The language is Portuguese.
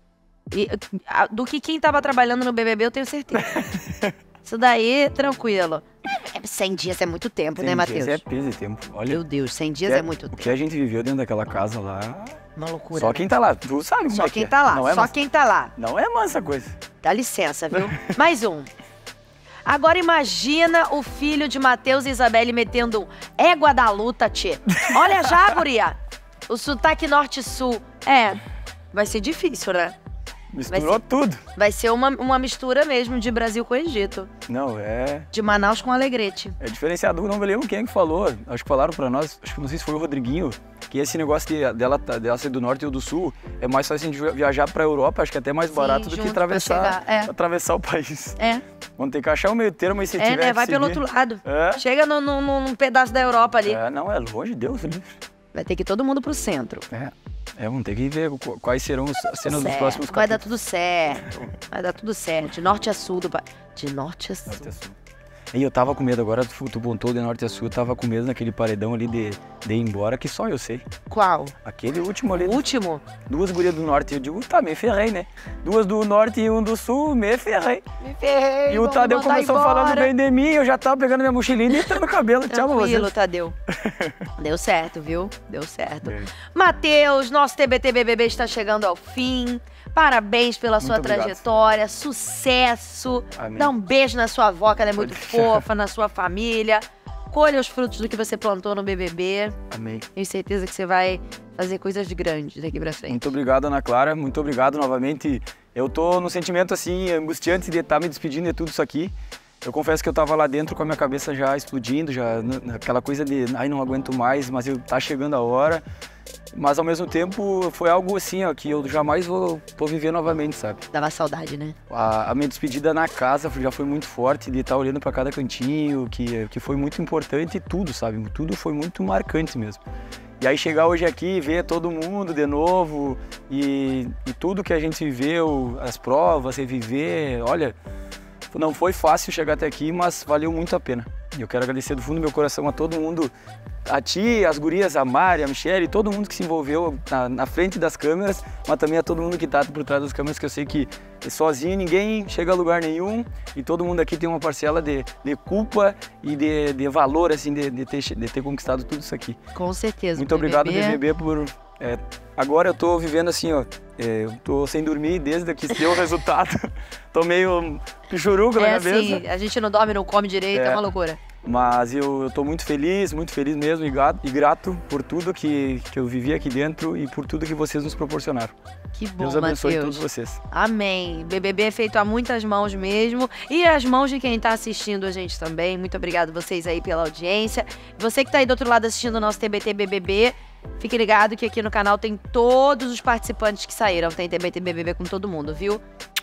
E, do que quem tava trabalhando no BBB, eu tenho certeza. Isso daí, tranquilo. É, 100 dias é muito tempo, né, Matheus? dias É peso de tempo. Olha. Meu Deus, 100 dias o que é muito O tempo. que a gente viveu dentro daquela casa lá. Uma loucura. Só né? quem tá lá. Tu sabe como Só é que quem é. tá lá. Não é Só mansa- quem tá lá. Não é mansa coisa. Dá licença, viu? Mais um. Agora imagina o filho de Matheus e Isabelle metendo um égua da luta, tchê. Olha já, guria. O sotaque norte-sul. É, vai ser difícil, né? Misturou tudo. Vai ser uma, uma mistura mesmo de Brasil com Egito. Não, é. De Manaus com Alegrete. É diferenciado. Não me lembro quem é que falou. Acho que falaram pra nós. Acho que não sei se foi o Rodriguinho. Que esse negócio de, dela, tá- dela ser do norte e do sul é mais fácil a gente viajar pra Europa. Acho que é até mais Sim, barato do que atravessar, é. atravessar o país. É, Vamos ter que achar o meio termo aí se é, tiver. né? Vai pelo seguir. outro lado. É. Chega num pedaço da Europa ali. É, não, é longe, Deus livre. Vai ter que ir todo mundo pro centro. É. É, vamos ter que ver qu- quais serão as cenas dos próximos Vai dar capítulos. tudo certo. Vai dar tudo certo. De norte a sul do país. De norte a sul. Norte a sul. E eu tava com medo agora, tu, pontou de norte a sul, eu tava com medo naquele paredão ali de, de ir embora, que só eu sei. Qual? Aquele último ali, O último? duas gurias do norte, eu digo, tá, me ferrei, né? Duas do norte e um do sul, me ferrei. Me ferrei. E o Tadeu começou embora. falando bem de mim, eu já tava pegando minha mochilinha e entrando no cabelo. Tchau pra Tranquilo. Tadeu. Deu certo, viu? Deu certo. É. Matheus, nosso TBT BBB está chegando ao fim. Parabéns pela sua Muito obrigado. trajetória, sucesso. Amém. Dá um beijo na sua avó, que ela é muito fofa, na sua família. Colha os frutos do que você plantou no BBB. Amei. Tenho certeza que você vai fazer coisas grandes daqui pra frente. Muito obrigado, Ana Clara. Muito obrigado novamente. Eu tô num sentimento assim, angustiante de estar me despedindo de tudo isso aqui. Eu confesso que eu tava lá dentro com a minha cabeça já explodindo, já n- naquela coisa de, ai, não aguento mais, mas eu, tá chegando a hora. Mas ao mesmo tempo foi algo assim, ó, que eu jamais vou, vou viver novamente, sabe? Dava saudade, né? A, a minha despedida na casa já foi muito forte, de estar olhando para cada cantinho, que, que foi muito importante e tudo, sabe? Tudo foi muito marcante mesmo. E aí chegar hoje aqui e ver todo mundo de novo e, e tudo que a gente viveu, as provas, reviver, olha, não foi fácil chegar até aqui, mas valeu muito a pena. E eu quero agradecer do fundo do meu coração a todo mundo, a ti, as gurias, a Mari, a Michelle, todo mundo que se envolveu na, na frente das câmeras, mas também a todo mundo que está por trás das câmeras, que eu sei que sozinho ninguém chega a lugar nenhum e todo mundo aqui tem uma parcela de, de culpa e de, de valor, assim, de, de, ter, de ter conquistado tudo isso aqui. Com certeza. Muito obrigado, BBB, por... é, agora eu tô vivendo assim, ó, é, eu tô sem dormir desde que deu o resultado. tô meio pichuruca na É cabeça. assim, a gente não dorme, não come direito, é, É. uma loucura. Mas eu, eu tô muito feliz, muito feliz mesmo e grato, e grato por tudo que, que eu vivi aqui dentro e por tudo que vocês nos proporcionaram. Que bom, Deus abençoe Matheus. todos vocês. Amém. BBB é feito a muitas mãos mesmo. E as mãos de quem tá assistindo a gente também. Muito obrigado vocês aí pela audiência. Você que tá aí do outro lado assistindo o nosso TBT BBB, fique ligado que aqui no canal tem todos os participantes que saíram. Tem TBT BBB com todo mundo, viu?